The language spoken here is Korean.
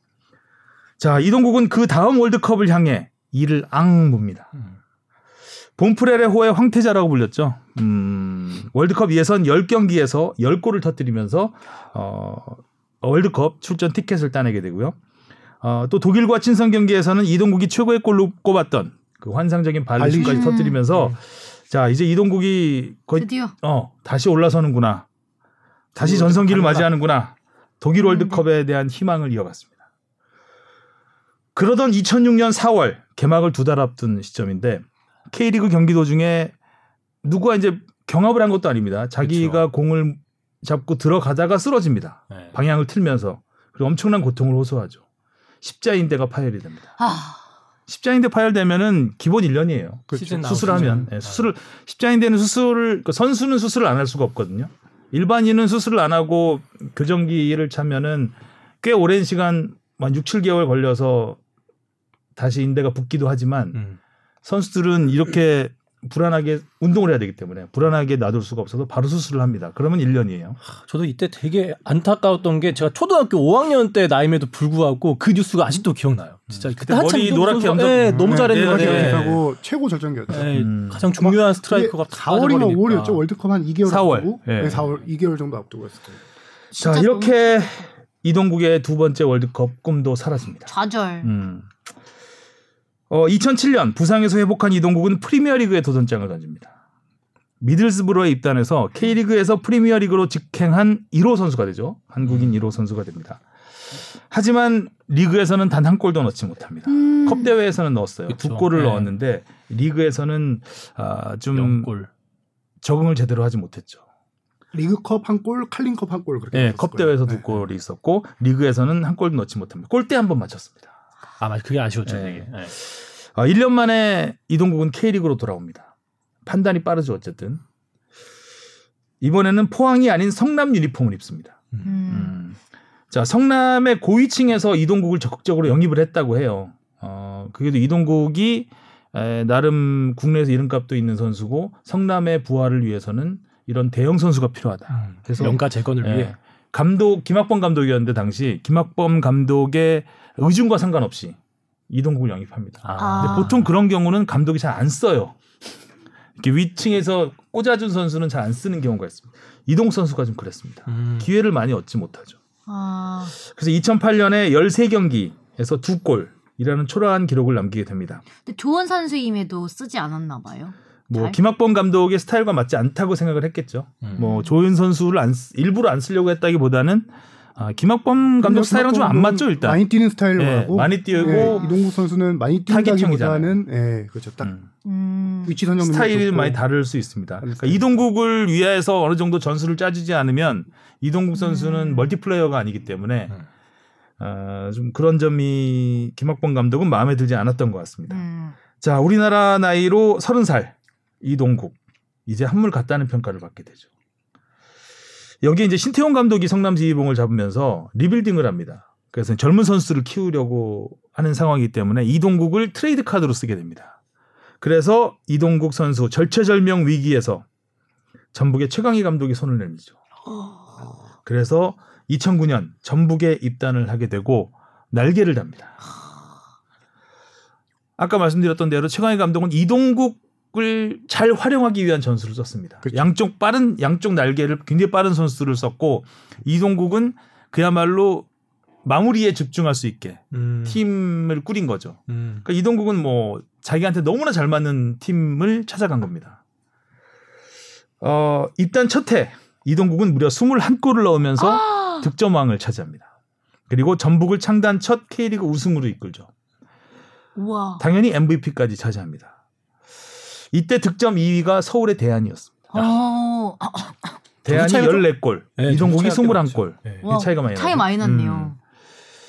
자, 이동국은 그 다음 월드컵을 향해 이를 앙봅니다. 음. 본프레레 호의 황태자라고 불렸죠. 음, 월드컵 예선 10경기에서 10골을 터뜨리면서 어, 월드컵 출전 티켓을 따내게 되고요. 어, 또 독일과 친선 경기에서는 이동국이 최고의 골로 꼽았던 그 환상적인 발리슛까지 발리슛. 터뜨리면서 자 이제 이동국이 거의 드디어. 어 다시 올라서는구나. 다시 전성기를 맞이하는구나. 독일 월드컵에 대한 희망을 이어갔습니다. 그러던 2006년 4월 개막을 두 달 앞둔 시점인데 K리그 경기 도중에 누가 이제 경합을 한 것도 아닙니다. 자기가 공을 잡고 들어가다가 쓰러집니다. 네. 방향을 틀면서 그리고 엄청난 고통을 호소하죠. 십자인대가 파열이 됩니다. 아. 십자인대 파열되면은 기본 1년이에요. 시즌 수술하면. 예, 수술을 십자인대는 수술을 그 선수는 수술을 안 할 수가 없거든요. 일반인은 수술을 안 하고 교정기를 차면은 꽤 오랜 시간 한 6, 7개월 걸려서 다시 인대가 붙기도 하지만 음. 선수들은 이렇게 불안하게 운동을 해야 되기 때문에 불안하게 놔둘 수가 없어서 바로 수술을 합니다. 그러면 1년이에요. 저도 이때 되게 안타까웠던 게 제가 초등학교 5학년 때 나임에도 불구하고 그 뉴스가 아직도 기억나요. 진짜 그때 머리 한참 이동국 노랗게 선수가, 염색- 예, 너무 네, 잘했는데 네, 하고 최고 절정기였죠. 예, 음. 가장 중요한 스트라이커가 4월이나 5월이었죠. 월드컵 한 2개월 4월. 앞두고. 예. 네, 4월 2개월 정도 앞두고 했을 거예요. 자 이렇게 이동국의 두 번째 월드컵 꿈도 사라집니다. 좌절. 음. 어, 2007년 부상에서 회복한 이동국은 프리미어리그에 도전장을 던집니다. 미들스브로에 입단해서 K리그에서 프리미어리그로 직행한 1호 선수가 되죠. 한국인 1호 선수가 됩니다. 하지만 리그에서는 단 한 골도 넣지 못합니다. 음. 컵 대회에서는 넣었어요. 두 그쵸. 골을 네. 넣었는데 리그에서는 아, 좀 0골. 적응을 제대로 하지 못했죠. 리그컵 한 골, 칼링컵 한 골 그렇게. 예, 됐을 컵. 대회에서 두 네. 골이 있었고 리그에서는 한 골도 넣지 못합니다. 골대 한 번 맞췄습니다. 아, 맞아. 그게 아쉬웠죠. 네. 되게. 예. 아, 1년 만에 이동국은 K리그로 돌아옵니다. 판단이 빠르죠, 어쨌든. 이번에는 포항이 아닌 성남 유니폼을 입습니다. 음. 음. 자, 성남의 고위층에서 이동국을 적극적으로 영입을 했다고 해요. 어, 그게도 이동국이 에, 나름 국내에서 이름값도 있는 선수고 성남의 부활을 위해서는 이런 대형 선수가 필요하다. 그래서 영가 재건을 예, 위해. 감독 김학범 감독이었는데 당시 김학범 감독의 의중과 상관없이 이동국을 영입합니다. 아. 근데 보통 그런 경우는 감독이 잘 안 써요. 이렇게 위층에서 꽂아준 선수는 잘 안 쓰는 경우가 있습니다. 이동 선수가 좀 그랬습니다. 음. 기회를 많이 얻지 못하죠. 아, 그래서 2008년에 13경기에서 두 골이라는 초라한 기록을 남기게 됩니다. 근데 좋은 선수임에도 쓰지 않았나 봐요. 뭐 잘? 김학범 감독의 스타일과 맞지 않다고 생각을 했겠죠. 음. 뭐 조윤 선수를 안 쓰- 일부러 안 쓰려고 했다기보다는 아, 김학범 감독 스타일은 좀 안 맞죠 일단. 많이 뛰는 스타일로 예, 하고 많이 뛰고 예, 이동국 선수는 많이. 뛰다기보다는 예, 그렇죠. 딱 음. 음. 위치 선정 스타일이 많이 다를 수 있습니다. 그러니까 이동국을 위해서 어느 정도 전술을 짜주지 않으면 이동국 선수는 음. 멀티플레이어가 아니기 때문에 음. 어, 좀 그런 점이 김학범 감독은 마음에 들지 않았던 것 같습니다. 음. 자, 우리나라 나이로 30살 이동국 이제 한물 갔다는 평가를 받게 되죠. 여기 이제 신태용 감독이 성남 지휘봉을 잡으면서 리빌딩을 합니다. 그래서 젊은 선수를 키우려고 하는 상황이기 때문에 이동국을 트레이드 카드로 쓰게 됩니다. 그래서 이동국 선수 절체절명 위기에서 전북의 최강희 감독이 손을 내밀죠. 그래서 2009년 전북에 입단을 하게 되고 날개를 답니다. 아까 말씀드렸던 대로 최강희 감독은 이동국 을 잘 활용하기 위한 전술을 썼습니다. 그렇죠. 양쪽 빠른 양쪽 날개를 굉장히 빠른 선수를 썼고 이동국은 그야말로 마무리에 집중할 수 있게 음. 팀을 꾸린 거죠. 음. 그러니까 이동국은 뭐 자기한테 너무나 잘 맞는 팀을 찾아간 겁니다. 어, 입단 첫해 이동국은 무려 21골을 넣으면서 아, 득점왕을 차지합니다. 그리고 전북을 창단 첫 K리그 우승으로 이끌죠. 우와. 당연히 MVP까지 차지합니다. 이때 득점 2위가 서울의 대안이었습니다. 어, 아, 대안이 차이가 좀- 14골, 네, 이동국이 꽤 21골. 났죠. 네. 와, 이 차이가 많이 차이. 많이 났네요. 음.